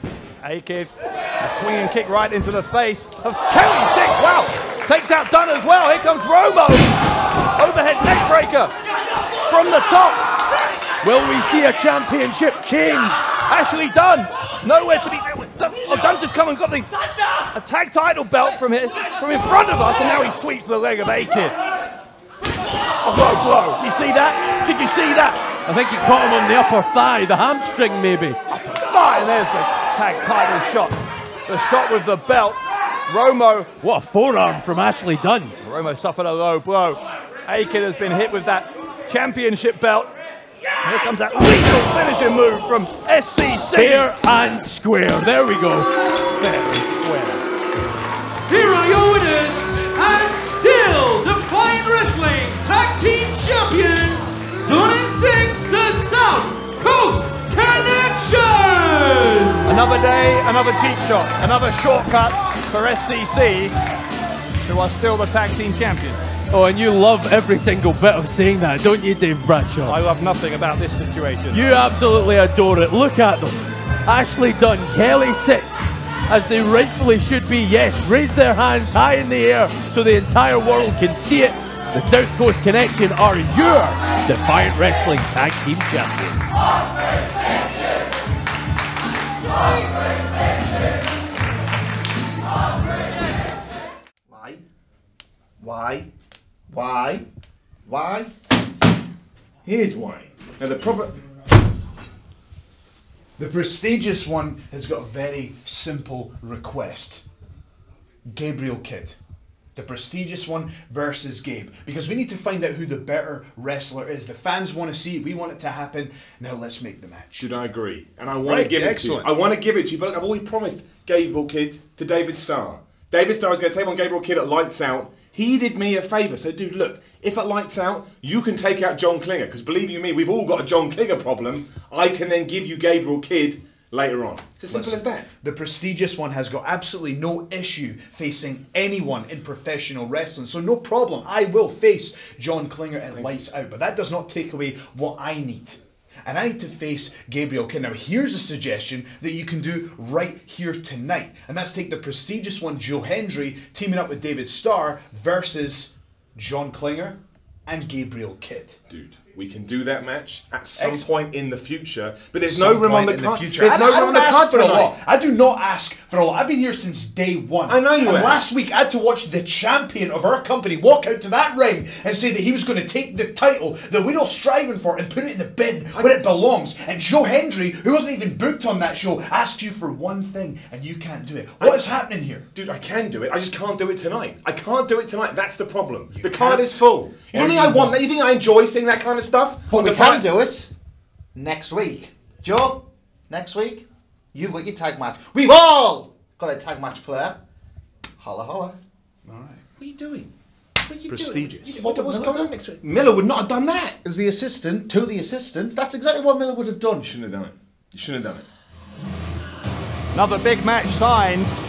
A-Kid, a swinging kick right into the face of Kelly Six. Wow, takes out Dunn as well. Here comes Romo. Overhead neckbreaker from the top. Will we see a championship change? Ashley Dunn, nowhere to be. Oh, Dunn's just come and got the a tag title belt from it from in front of us, and now he sweeps the leg of A-Kid. A low blow. You see that? Did you see that? I think he caught him on the upper thigh, the hamstring maybe. Fine, there's the tag title shot. The shot with the belt. Romo, What a forearm from Ashley Dunn. Romo suffered a low blow. A-Kid has been hit with that championship belt. Here comes that lethal finishing move from SCC. Fair and square. There we go. Fair and square. Here are your winners and still Defiant Wrestling Tag Team Champions, Dunn in Six, the South Coast Connection! Another day, another cheap shot, another shortcut for SCC, who are still the tag team champions. Oh, and you love every single bit of saying that, don't you, Dave Bradshaw? I love nothing about this situation. You absolutely adore it. Look at them. Ashley Dunn, Kelly Six, as they rightfully should be. Yes, raise their hands high in the air so the entire world can see it. The South Coast Connection are your Defiant Wrestling Tag Team Champions. Why? Why? Why? Why? Here's why. Now the problem. The prestigious one has got a very simple request. Gabriel Kidd. The prestigious one versus Gabe. Because we need to find out who the better wrestler is. The fans want to see it. We want it to happen. Now let's make the match. Should I agree? And I want Right, to give excellent. it to you. I want to give it to you, but I've always promised Gabriel Kidd to David Starr. David Starr is going to take on Gabriel Kidd at Lights Out. He did me a favour. So, dude, look, if it Lights Out, you can take out John Klinger, because believe you me, we've all got a John Klinger problem. I can then give you Gabriel Kidd later on. It's as simple Listen, as that. The prestigious one has got absolutely no issue facing anyone in professional wrestling. So no problem. I will face John Klinger at Lights Out. But that does not take away what I need. And I need to face Gabriel Kidd. Now here's a suggestion that you can do right here tonight. And that's take the prestigious one, Joe Hendry, teaming up with David Starr versus John Klinger and Gabriel Kidd. Dude, we can do that match at some Ex- point in the future, but there's Some no room on the card. future. There's I, no I room on the card for a lot. I do not ask for a lot. I've been here since day one. I know you And have. last week I had to watch the champion of our company walk out to that ring and say that he was going to take the title that we're all striving for and put it in the bin where it belongs. And Joe Hendry, who wasn't even booked on that show, asked you for one thing and you can't do it. What is happening here? Dude, I can do it. I just can't do it tonight. I can't do it tonight. That's the problem. the can't. card is full. You think I want that? You think I enjoy seeing that kind of stuff? But On we can fi- do it next week. Joe, next week, you've got your tag match. We've all got a tag match player. Holla holla. All right. What are you doing? What are you Prestigious. doing? What, what's going on next week? Miller would not have done that. As the assistant to the assistant, that's exactly what Miller would have done. You shouldn't have done it. You shouldn't have done it. Another big match signed